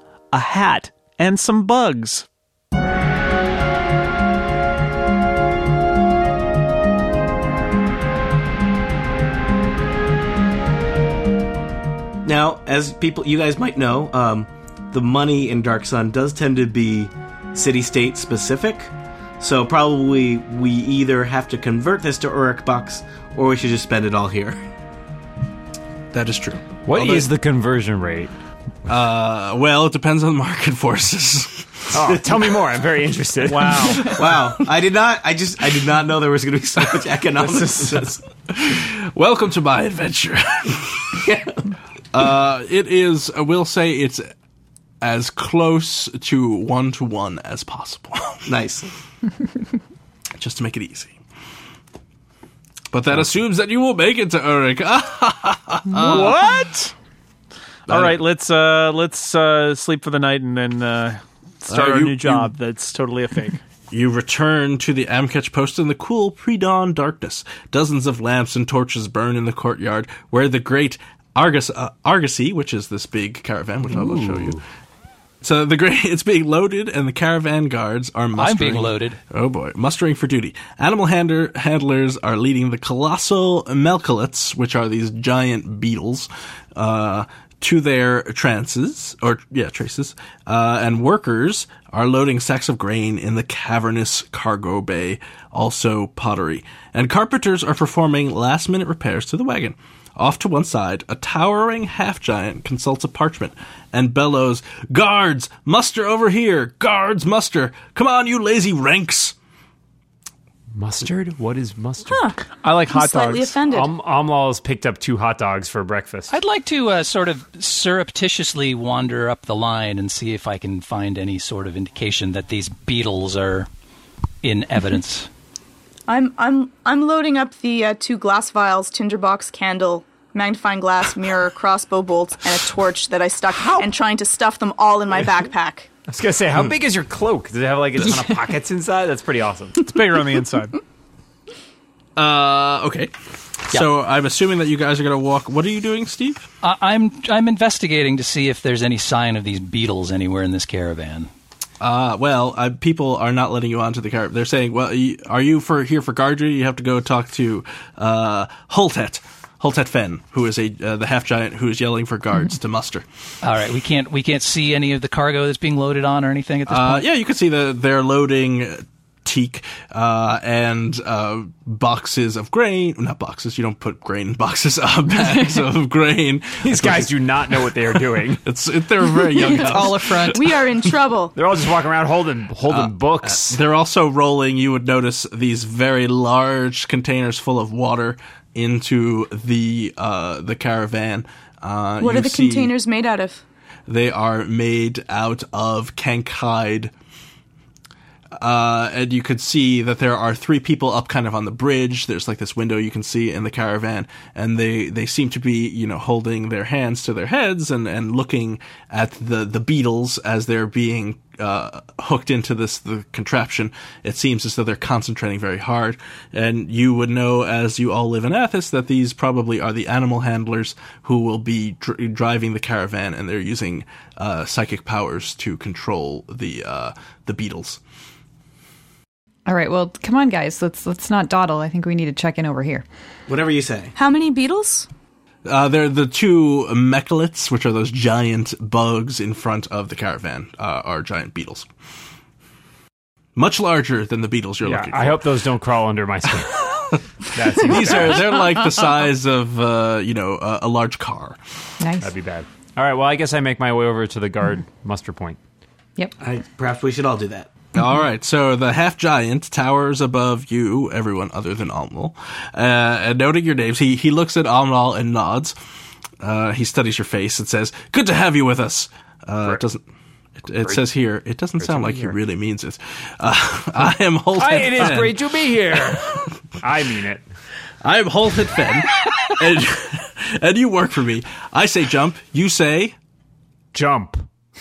A hat and some bugs. Now, as people, you guys might know, um, the money in Dark Sun does tend to be city-state specific. So probably we either have to convert this to Uruk bucks, or we should just spend it all here. That is true. What is Although- the conversion rate? Uh, well, it depends on market forces. Oh, tell me more. I'm very interested. Wow. Wow, I did not. I just I did not know there was going to be so much economics. in this. Welcome to my adventure. uh, it is. I will say it's as close to one to one as possible, Nice. just to make it easy. But that assumes that you will make it to Uruk. Uh, what? All right, let's uh, let's uh, sleep for the night and then uh, start Uh, our you- new you- job. That's totally a fake. You return to the Amketch post in the cool pre-dawn darkness. Dozens of lamps and torches burn in the courtyard where the great Argus, uh, Argosy, which is this big caravan, which I will show you. So the great it's being loaded, and the caravan guards are mustering. being loaded. Oh boy, mustering for duty. Animal hander, handlers are leading the colossal melcoliths, which are these giant beetles, uh, to their trances or yeah traces, uh, and workers are loading sacks of grain in the cavernous cargo bay, also pottery, and carpenters are performing last-minute repairs to the wagon. Off to one side, a towering half giant consults a parchment and bellows, Guards, muster over here! Guards, muster! Come on, you lazy ranks! Mustard? What is mustard? I like hot slightly dogs. offended. Um, Amlal's picked up two hot dogs for breakfast. I'd like to uh, sort of surreptitiously wander up the line and see if I can find any sort of indication that these beetles are in Mm-hmm. evidence. I'm I'm I'm loading up the uh, two glass vials, tinderbox candle, magnifying glass, mirror, crossbow bolts, and a torch that I stuck, and trying to stuff them all in my backpack. I was gonna say, how big is your cloak? Does it have like a ton of pockets inside? That's pretty awesome. It's bigger on the inside. Uh, okay. So I'm assuming that you guys are going to walk. What are you doing, Steve? I- I'm I'm investigating to see if there's any sign of these beetles anywhere in this caravan. Uh, well, uh, people are not letting you onto the car. They're saying, well, y- are you for here for guardry? You have to go talk to uh, Holtet. Holtet Fen, who is a uh, the half giant who is yelling for guards to muster. All right, we can't we can't see any of the cargo that's being loaded on or anything at this Uh, point. yeah, you can see that they're loading teak uh, and uh, boxes of grain. Not boxes. You don't put grain in boxes. Uh, bags of grain. These guys do not know what they are doing. It's it, they're very young. it's All a front. We are in trouble. They're all just walking around holding holding books. They're also rolling, you would notice, these very large containers full of water into the uh, the caravan. Uh, What you are the see containers made out of? They are made out of kank hide. Uh, and you could see that there are three people up kind of on the bridge. There's like this window you can see in the caravan, and they, they seem to be, you know, holding their hands to their heads and, and looking at the, the beetles as they're being uh, hooked into this the contraption. It seems as though they're concentrating very hard. And you would know, as you all live in Athens, that these probably are the animal handlers who will be dr- driving the caravan, and they're using uh, psychic powers to control the uh, the beetles. All right, well, come on, guys. Let's let's not dawdle. I think we need to check in over here. Whatever you say. How many beetles? Uh, they're the two mechaliths, which are those giant bugs in front of the caravan, uh, are giant beetles. Much larger than the beetles you're Yeah, looking for. I hope those don't crawl under my skin. That's These are, they're like the size of, uh, you know, a, a large car. Nice. that'd be bad. All right, well, I guess I make my way over to the guard muster point. yep. I, perhaps we should all do that. All right, so the half giant towers above you, everyone other than Omnal. Uh, and noting your names, he, he looks at Omnal and nods. Uh, he studies your face and says, Good to have you with us. Uh, it doesn't. It, it says here, it doesn't sound like he really means it. Uh, I am Holted it is Fenn. great to be here. I mean it. I am Holted Fenn, and, and you work for me. I say jump, you say Jump.